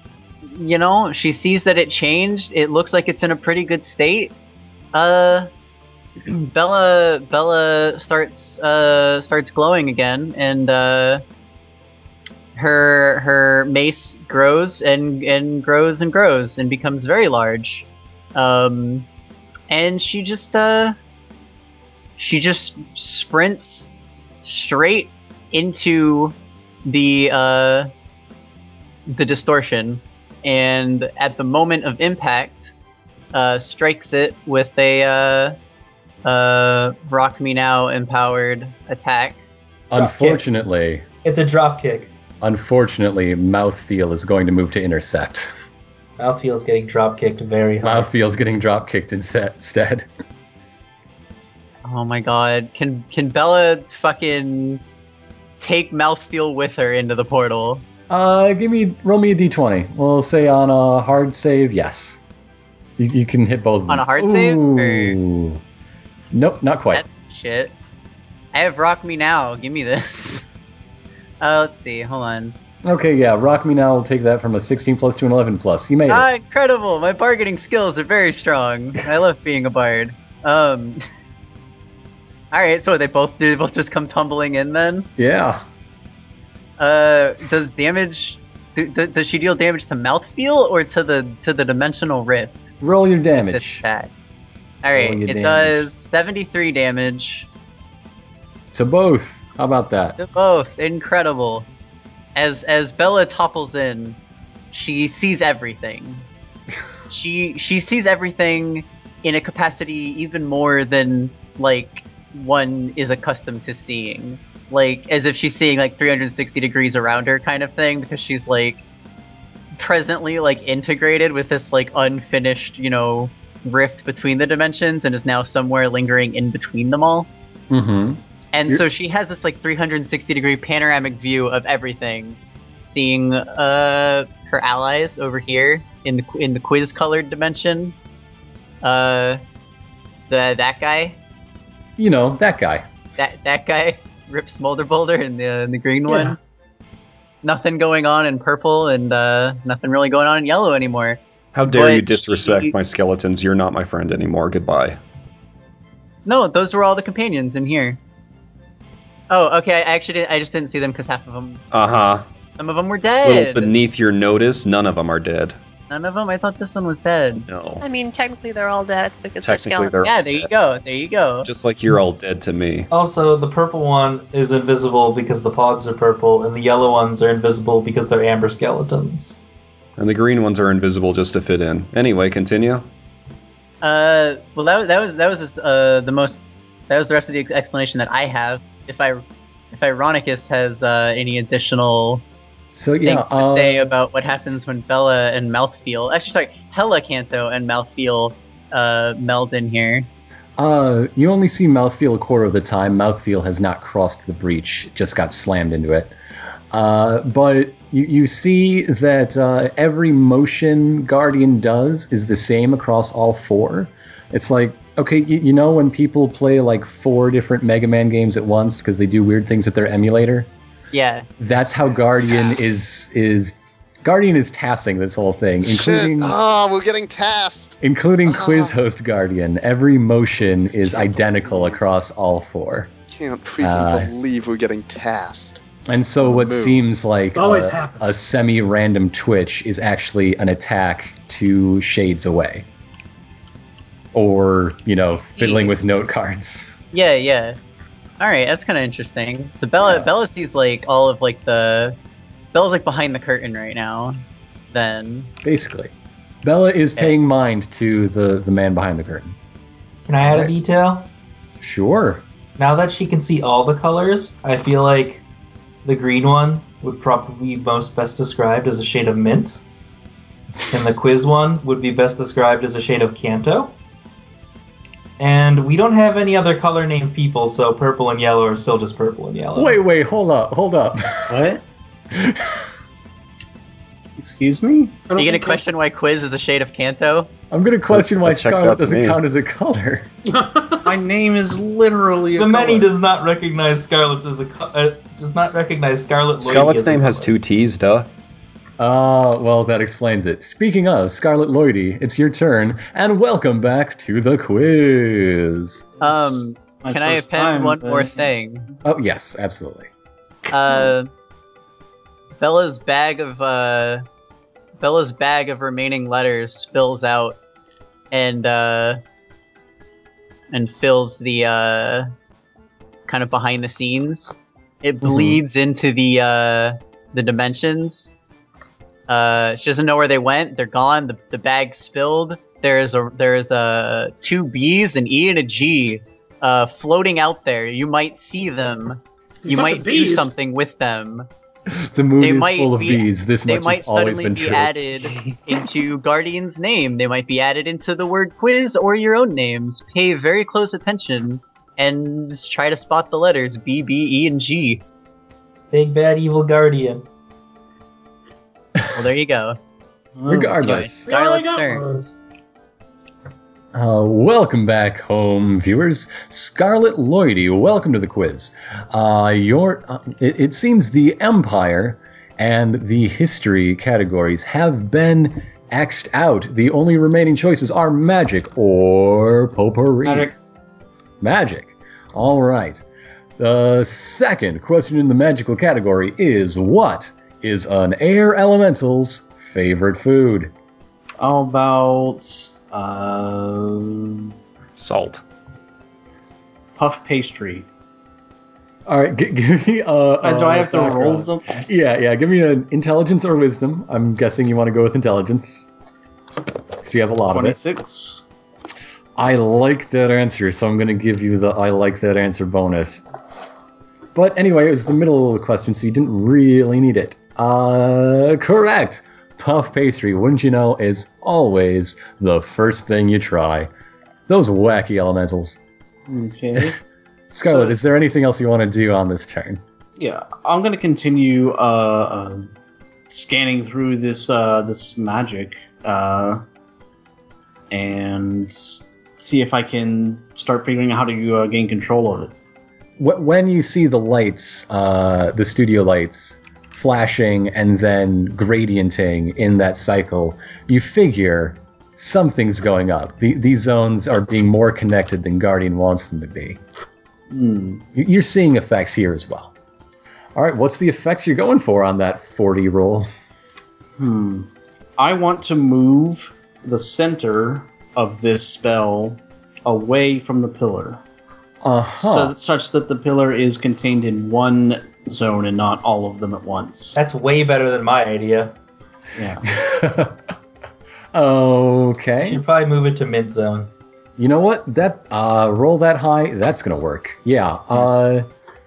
you know, she sees that it changed. It looks like it's in a pretty good state. Uh, Bella Bella starts uh starts glowing again, and uh, her her mace grows and and grows and grows and becomes very large. Um, and she just uh, she just sprints straight into the uh the distortion and at the moment of impact, uh, strikes it with a uh, uh, Rock Me Now empowered attack. Unfortunately, It's a drop kick. unfortunately, mouthfeel is going to move to intercept. Malfeel's getting drop kicked very hard. Mouthfeel's getting drop kicked instead. Oh my god. Can can Bella fucking take Mouthfeel with her into the portal? Uh, give me roll me a d20. We'll say on a hard save, yes. You, you can hit both of them. On a hard save, or- Ooh. Nope, not quite. That's shit. I have Rock Me Now. Give me this. Uh, let's see. Hold on. Okay, yeah. Rock me now. We'll take that from a 16 plus to an 11 plus. You made Ah, it. incredible! My bargaining skills are very strong. I love being a bard. Um. All right, so they both do. They both just come tumbling in then. Yeah. Uh, does damage? Do, do, does she deal damage to mouthfeel or to the to the dimensional rift? Roll your This damage. attack. All Roll right, your it damage. does seventy-three damage To both. How about that? to both. Incredible. As as Bella topples in, she sees everything. she she sees everything in a capacity even more than like one is accustomed to seeing. like as if she's seeing like 360 degrees around her kind of thing because she's like presently like integrated with this like unfinished you know rift between the dimensions and is now somewhere lingering in between them all Mm-hmm. and You're- so she has this like 360 degree panoramic view of everything, seeing uh, her allies over here in the qu- in the quiz colored dimension. Uh, the that guy, You know that guy. that that guy, Rip Smolder Boulder in the in the green Yeah. one. Nothing going on in purple, and uh, nothing really going on in yellow anymore. How dare But you disrespect she- my skeletons? You're not my friend anymore. Goodbye. No, those were all the companions in here. Oh, okay. I actually didn't, I just didn't see them because half of them, Uh huh. some of them were Little dead. beneath your notice, none of them are dead. None of them. I thought this one was dead. No. I mean, technically they're all dead because Technically, they're they're Yeah, all there you dead. go. There you go. Just like you're all dead to me. Also, the purple one is invisible because the pogs are purple, and the yellow ones are invisible because they're amber skeletons. And the green ones are invisible just to fit in. Anyway, continue. Uh, well, that was that was that was just, uh, the most that was the rest of the ex- explanation that I have. If I if Ironicus has uh, any additional So yeah, things to uh, say about what happens when Bella and Mouthfeel, actually sorry, Hella Canto and Mouthfeel uh, meld in here. Uh, you only see Mouthfeel a quarter of the time. Mouthfeel has not crossed the breach, just got slammed into it. Uh, but you, you see that uh, every motion Guardian does is the same across all four. It's like, okay, you, you know when people play like four different Mega Man games at once because they do weird things with their emulator? Yeah, That's how Guardian is is Guardian is tassing this whole thing, including Shit. Ah, we're getting tasked. including Ah. quiz host guardian every motion is identical believe. across all four Can't freaking Ah. believe we're getting tasked. and so what Move. seems like Always Uh, a, happens. a semi-random twitch is actually an attack two shades away or you know fiddling with note cards yeah, yeah. All right, that's kind of interesting. So Bella Yeah. Bella sees like all of like the Bella's like behind the curtain right now. Then basically bella is Okay. paying mind to the the man behind the curtain Can I add a Right. detail? sure Now that she can see all the colors, I feel like the green one would probably be most best described as a shade of mint, and the quiz one would be best described as a shade of canto. And we don't have any other color named people, so purple and yellow are still just purple and yellow. wait wait hold up hold up What? Excuse me? I don't you gonna think question why Quiz is a shade of Canto? i'm gonna question why That checks scarlet out to doesn't me. count as a color My name is literally a The many color. does not recognize Scarlet as a co- uh, does not recognize Scarlet. Lady Scarlet's as a name has color. two T's, duh. Ah, well, that explains it. Speaking of Scarlet Lloydy, it's your turn, and welcome back to the quiz. Um, My Can I first append time, one but- more thing? Oh, yes, absolutely. Uh, Bella's bag of uh, Bella's bag of remaining letters spills out, and uh, and fills the uh, kind of behind the scenes. It bleeds into the uh, the dimensions. Uh, she doesn't know where they went. They're gone. The, the bag spilled. There is a there is a two B's, an E, and a G, uh, floating out there. You might see them. You Bunch might of do bees. something with them. The moon They is might full of be- bees. This They much might has always suddenly been be true. added into Guardian's name. They might be added into the word quiz or your own names. Pay very close attention and just try to spot the letters B, B, E, and G. big bad evil guardian. Well, there you go. Oh, Regardless, We already Scarlet's got turn. one of those. uh, welcome back home, viewers. Scarlet Lloydy, welcome to the quiz. Uh, your, uh, it, it seems the Empire and the history categories have been axed out. The only remaining choices are magic or potpourri. Magic. Magic. All right. The second question in the magical category is what is an air elemental's favorite food? How about um, Salt. puff pastry? All right, g- give me a. Uh, do I a have to roll background. something? Yeah, yeah. Give me an intelligence or wisdom. I'm guessing you want to go with intelligence. So you have a lot of it. Twenty-six. I like that answer, so I'm going to give you the I like that answer bonus. But anyway, it was the middle of the question, so you didn't really need it. Uh, correct. Puff pastry, wouldn't you know, is always the first thing you try. Those wacky elementals. Okay. Scarlet, So- is there anything else you want to do on this turn? Yeah, I'm gonna continue uh, uh, scanning through this uh, this magic uh, and see if I can start figuring out how to uh, gain control of it. Wh- When you see the lights, uh, the studio lights, flashing and then gradienting in that cycle, you figure something's going up. The- these zones are being more connected than Guardian wants them to be. Hmm. You- You're seeing effects here as well. All right, what's the effects you're going for on that 40 roll? Hmm. I want to move the center of this spell away from the pillar, Uh so huh. such that the pillar is contained in one zone and not all of them at once. That's way better than my idea. Yeah. You okay. should probably move it to mid zone. You know what? That uh, roll that high, that's gonna work. Yeah. Uh,